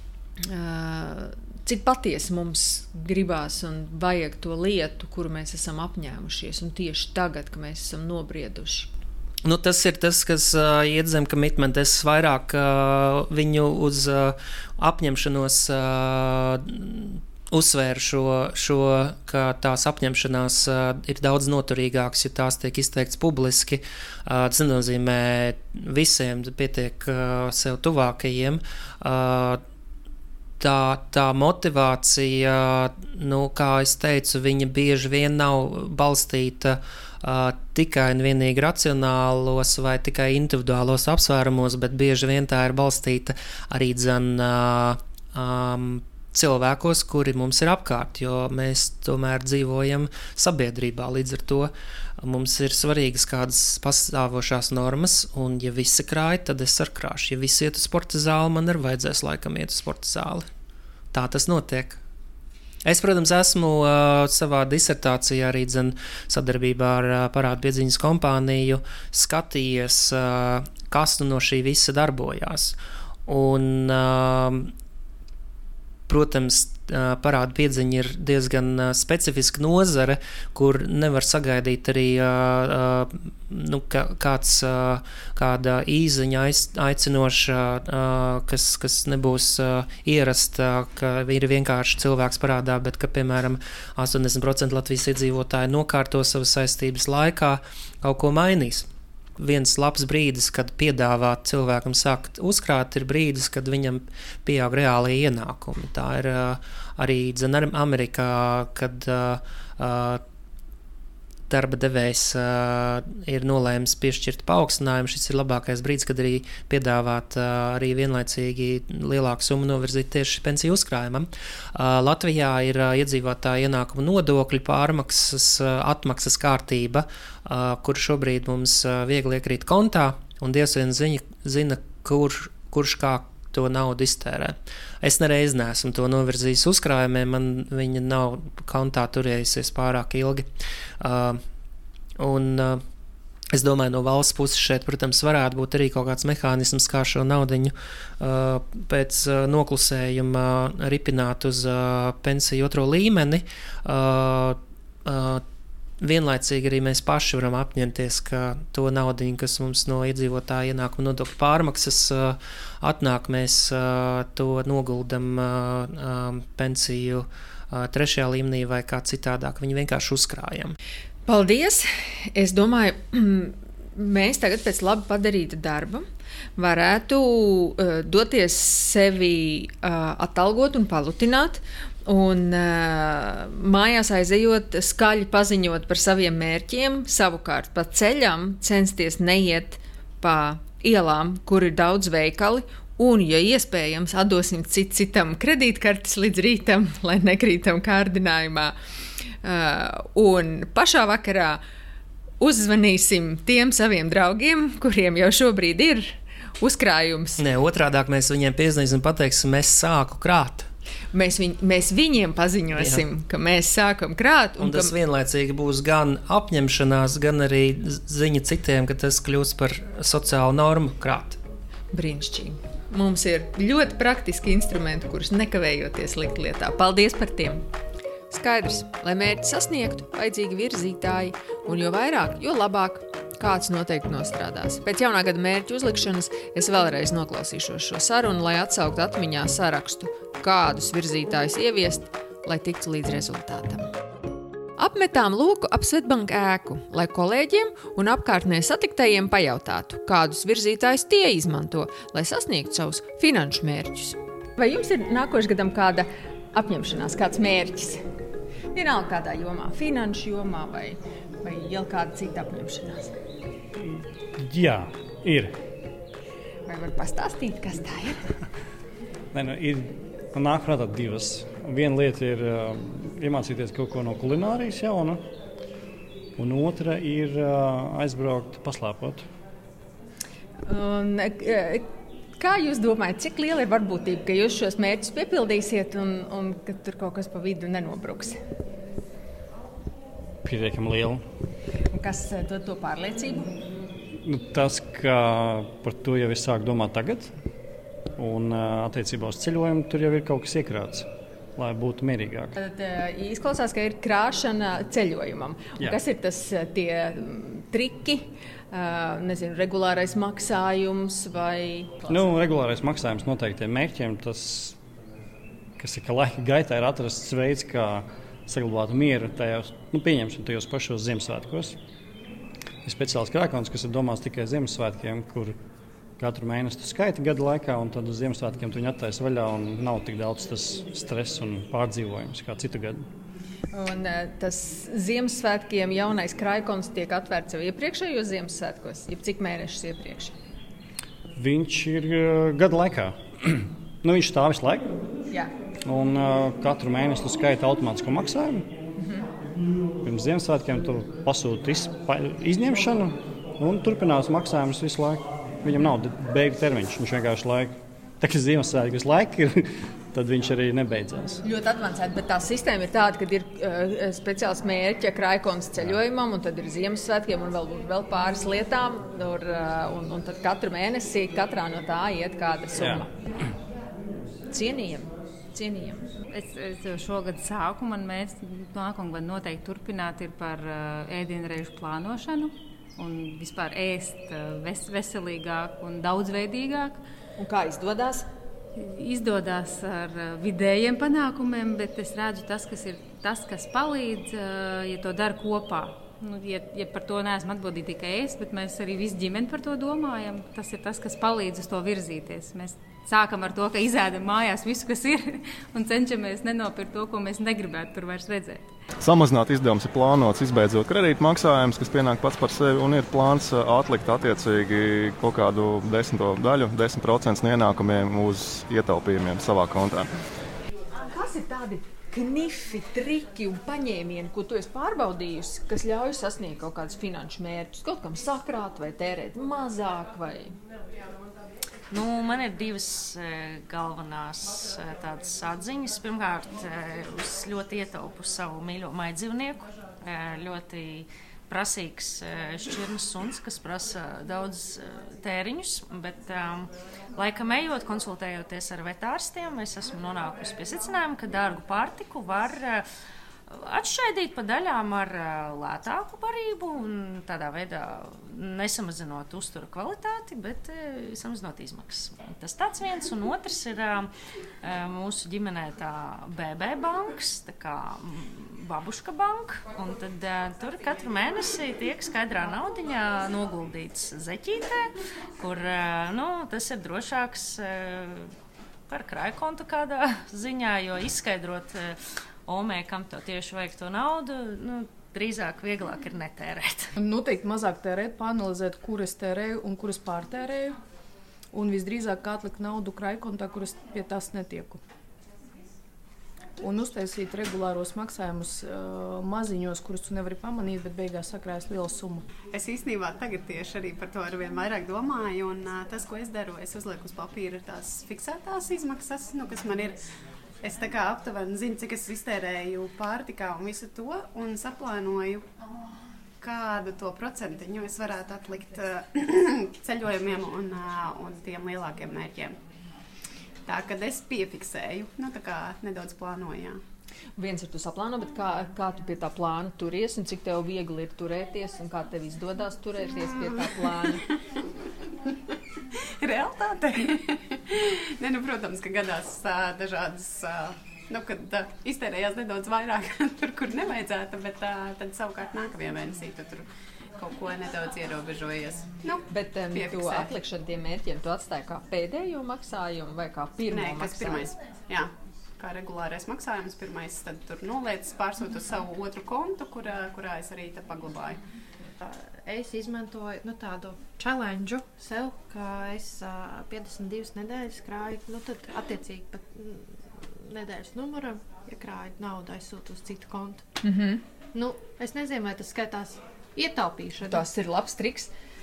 cik patiesi mums gribās un vajag to lietu, kuru mēs esam apņēmušies, un tieši tagad, kad mēs esam nobrieduši. Nu, tas ir tas, kas uh, iet zem commitment. Es vairāk uh, viņu uz uh, apņemšanos uh, uzsvēru šo, šo, ka tās apņemšanās uh, ir daudz noturīgākas, ja tās tiek izteikts publiski. Uh, tas nozīmē visiem pietiek uh, sev tuvākajiem. Uh, tā, tā motivācija, nu, kā jau teicu, viņa bieži vien nav balstīta uh, tikai un vienīgi racionālos vai tikai individuālos apsvērumos, bet bieži vien tā ir balstīta arī dzen, uh, um, cilvēkos, kuri mums ir apkārt, jo mēs tomēr dzīvojam sabiedrībā. Līdz ar to mums ir svarīgas kādas pastāvošās normas, un, ja visi krāj, tad es ar krāšu. Ja visi iet uz sporta zāli, man ir vajadzēs laikam iet uz sporta zāli tā tas notiek. Es, protams, esmu uh, savā disertācijā arī dzen, sadarbībā ar uh, parādu piedziņas kompāniju skatījies, uh, kas nu no šī visa darbojās. Un, uh, protams, parāda piedziņa ir diezgan specifiska nozare, kur nevar sagaidīt arī nu, kāds, kāda īziņa aicinoša, kas, kas nebūs ierasta, ka ir vienkārši cilvēks parādā, bet ka, piemēram, 80% Latvijas iedzīvotāji nokārto savas saistības laikā kaut ko mainīs viens labs brīdis, kad piedāvāt cilvēkam sākt uzkrāt, ir brīdis, kad viņam pieaug reālie ienākumi. Tā ir uh, arī Amerikā, kad uh, darba devējs uh, ir nolēmis piešķirt paaugstinājumu, šis ir labākais brīdis, kad arī piedāvāt uh, arī vienlaicīgi lielāku summu novirzīt tieši pensiju uzkrājumam. Uh, Latvijā ir uh, iedzīvotāja ienākuma nodokļu pārmaksas uh, atmaksas kārtība, uh, kur šobrīd mums uh, viegli iekrīt kontā, un Dievs vien ziņa, zina, kur, kurš kā to naudu iztērē. Es nereiz neesmu to novirzījis uzkrājumiem, man viņa nav kontā turējusies pārāk ilgi. Uh, un, uh, Es domāju, no valsts puses šeit, protams, varētu būt arī kaut kāds mehānisms, kā šo naudu uh, pēc uh, noklusējuma ripināt uz uh, pensiju otro līmeni. Uh, uh, vienlaicīgi arī mēs paši varam apņemties, ka to naudu, kas mums no iedzīvotāja ienākuma nodokļu pārmaksas atnāk, mēs to noguldam pensiju trešajā līmenī vai kā citādāk. Viņi vienkārši uzkrājam. Paldies! Es domāju, mēs tagad pēc labi padarīta darba varētu uh, doties sevi uh, atalgot un palutināt. Un uh, mājās aizejot, skaļi paziņot par saviem mērķiem, savukārt pa ceļam censties neiet pa ielām, kur ir daudz veikali, un, ja iespējams, atdosim cit citam kredītkartes līdz rītam, lai nekrītam kārdinājumā. Uh, un pašā vakarā uzzvanīsim tiem saviem draugiem, kuriem jau šobrīd ir uzkrājums. Nē, otrādi mēs viņiem piezīmēsim un pateiksim, es sāku krāt. Mēs, viņ, mēs viņiem paziņosim, Jā. ka mēs sākam krāt. Un, un tas ka... vienlaicīgi būs gan apņemšanās, gan arī ziņa citiem, ka tas kļūs par sociālu normu krāt. Brīnišķīgi. Mums ir ļoti praktiski instrumenti, kurus nekavējoties likt lietā. Paldies par tiem! Skaidrs, lai mērķi sasniegtu, vajadzīgi virzītāji, un jo vairāk, jo labāk. Kāds noteikti nostrādās. Pēc jaunā gada mērķu uzlikšanas es vēlreiz noklausīšos šo sarunu, lai atsauktu atmiņā sarakstu, kādus virzītājus ieviest, lai tiktu līdz rezultātam. Apmetām lūku ap Svetbanka ēku, lai kolēģiem un apkārtnē satiktajiem pajautātu, kādus virzītājus tie izmanto, lai sasniegtu savus finanšu mērķus. Vai jums ir nākošais gadam kāda apņemšanās, kāds mērķis? Vienalga kādā jomā, finanšu jomā vai, vai jau kāda cita apņemšanās. Jā, ir. Vai var pastāstīt, kas tā ir? Nē, nu, ir man nāk prātā divas. Viena lieta ir uh, iemācīties kaut ko no kulinārijas jauna, un otra ir uh, aizbraukt, paslēpot. Un, e, kā jūs domājat, cik liela ir varbūtība, ka jūs šos mērķus piepildīsiet un, un ka tur kaut kas pa vidu nenobruks? Pietiekami liela. Un kas e, dod to pārliecību? Nu, tas, ka par to jau es sāku domāt tagad, un attiecībā uz ceļojumu tur jau ir kaut kas iekrāts. Lai būtu mierīgāk. Tad izklausās, ka ir krāšana ceļojumam. Kas ir tas tie triki, nezinu, regulārais maksājums vai Nu, regulārais maksājums noteiktiem mērķiem, tas, kas ir ka laika gaitā, ir atrasts veids, kā saglabāt mieru tajos, nu, pieņemsim, tajos pašos Ziemassvētkos. Ir speciāls krākons, kas ir domāts tikai Ziemassvētkiem, kur katru mēnesi tu skaiti gada laikā, un tad uz Ziemassvētkiem tu viņu attaisi vaļā, un nav tik daudz tas stress un pārdzīvojums kā citu gadu. Un, uh, tas Ziemassvētkiem jaunais krājkons tiek atvērts jau iepriekšējos Ziemassvētkos, jeb cik mēnešus iepriekš. Viņš ir uh, gada laikā. nu, viņš stāv visu laiku, Jā. un uh, katru mēnesi tu skaiti automātisko maksājumu. Pirms Ziemassvētkiem tu pasūti iz, pa, izņemšanu, un turpinās maksājums visu laiku. Viņam nav beigu termiņš, viņš vienkārši laika. Tā kā Ziemassvētku visu laiku ir, tad viņš arī nebeidzās. Ļoti avansēta, bet tā sistēma ir tāda, ka ir uh, speciāls mērķa krājkons ceļojumam, un tad ir Ziemassvētkiem un vēl, vēl pāris lietām. Tur, uh, un, un tad katru mēnesi katrā no tā iet kāda summa. Cienījami. Cienījami. Es, es šogad sāku, man mērķis nākamā gada noteikti turpināt ir par uh, ēdienreizu plānošanu un vispār ēst uh, ves, veselīgāk un daudzveidīgāk. Un kā izdodas? Izdodas ar uh, vidējiem panākumiem, bet es redzu, tas, kas ir tas, kas palīdz, ja to dara kopā. Nu, ja, ja par to neesmu atbildīga tikai es, bet mēs arī visi ģimeni par to domājam, tas ir tas, kas palīdz uz to virzīties. Mēs sākam ar to, ka izēdam mājās visu, kas ir, un cenšamies nenopirkt to, ko mēs negribētu tur vairs redzēt. Samazināt izdevumus ir plānots izbeidzot kredītmaksājumus, kas pienāk pats par sevi, un ir plāns uh, atlikt attiecīgi kaut kādu desmito daļu, 10% no ienākumiem uz ietaupījumiem savā kontā. Kas ir tādi knifi, triki un paņēmieni, ko tu esi pārbaudījusi, kas ļauj sasniegt kaut kādus finanšu mērķus, kaut kam sakrāt vai tērēt mazāk? Vai... Nu, man ir divas e, galvenās e, tādas atziņas. Pirmkārt, e, es ļoti ietaupu savu mīļo maidzīvnieku. E, ļoti prasīgs e, šķirnes suns, kas prasa daudz e, tēriņus. Bet, um, laikam ejot, konsultējoties ar vetārstiem, es esmu nonākusi pie secinājuma, ka dārgu pārtiku var. E, Atšķaidīt pa daļām ar ā, lētāku barību, un tādā veidā nesamazinot uztura kvalitāti, bet e, samazinot izmaksas. Tas tāds viens, un otrs ir ā, ā, mūsu ģimenē tā BB bankas, tā kā mm, babuška banka, tad ā, tur katru mēnesi tiek skaidrā naudiņā noguldīts zeķītē, kur ā, nu, tas ir drošāks. ā, Par krājkontu kādā ziņā, jo izskaidrot uh, Omē, kam to tieši vajag to naudu, nu, drīzāk vieglāk ir netērēt. Noteikti mazāk tērēt, panelizēt, kur es tērēju un kur es pārtērēju. Un visdrīzāk atlikt naudu krājkontā, kur es pie tās netieku. Un uztaisīt regulāros maksājumus uh, maziņos, kurus tu nevari pamanīt, bet beigās sakrājas liela summa. Es īstenībā tagad tieši arī par to ar vien vairāk domāju. Un, uh, tas, ko es daru, es uzlieku uz papīra tās fiksētās izmaksas, nu, kas man ir. Es tā kā aptuveni zinu, cik es iztērēju pārtikā un visu to, un saplānoju, kādu to procentiņu es varētu atlikt uh, ceļojumiem un, uh, un tiem lielākiem mērķiem. Tā kā es piefiksēju, nu, tā kā nedaudz plānoju. jā. Viens ir tu saplāno, bet kā, kā tu pie tā plāna turies un cik tev viegli ir turēties un kā tev izdodas turēties pie tā plāna? Realtāte. ne, nu, protams, ka gadās uh, dažādas. Uh, Nu, kad uh, iztērējās nedaudz vairāk, tur, kur nevajadzētu, bet uh, tad savukārt nākamajā mēnesī tu tur kaut ko nedaudz ierobežojies. Nu, bet um, tu atlikšanu tiem mērķiem tu atstāji kā pēdējo maksājumu vai kā pirmo Nē, kas maksājumu? pirmais? Jā. Kā regulārais maksājums, pirmais, tad tur noliec, pārsūta uz savu otru kontu, kurā, kurā es arī paglabāju. Es izmantoju nu, tādu challenge sev, ka es uh, 52 nedēļas krāju, nu, tad attiecīgi pat nedēļas numuram iekrāju naudu, aizsūtu uz citu kontu. Mm -hmm. nu, es nezinu, vai tas skaitās ietaupīšana. Tas ir labs triks. Uh,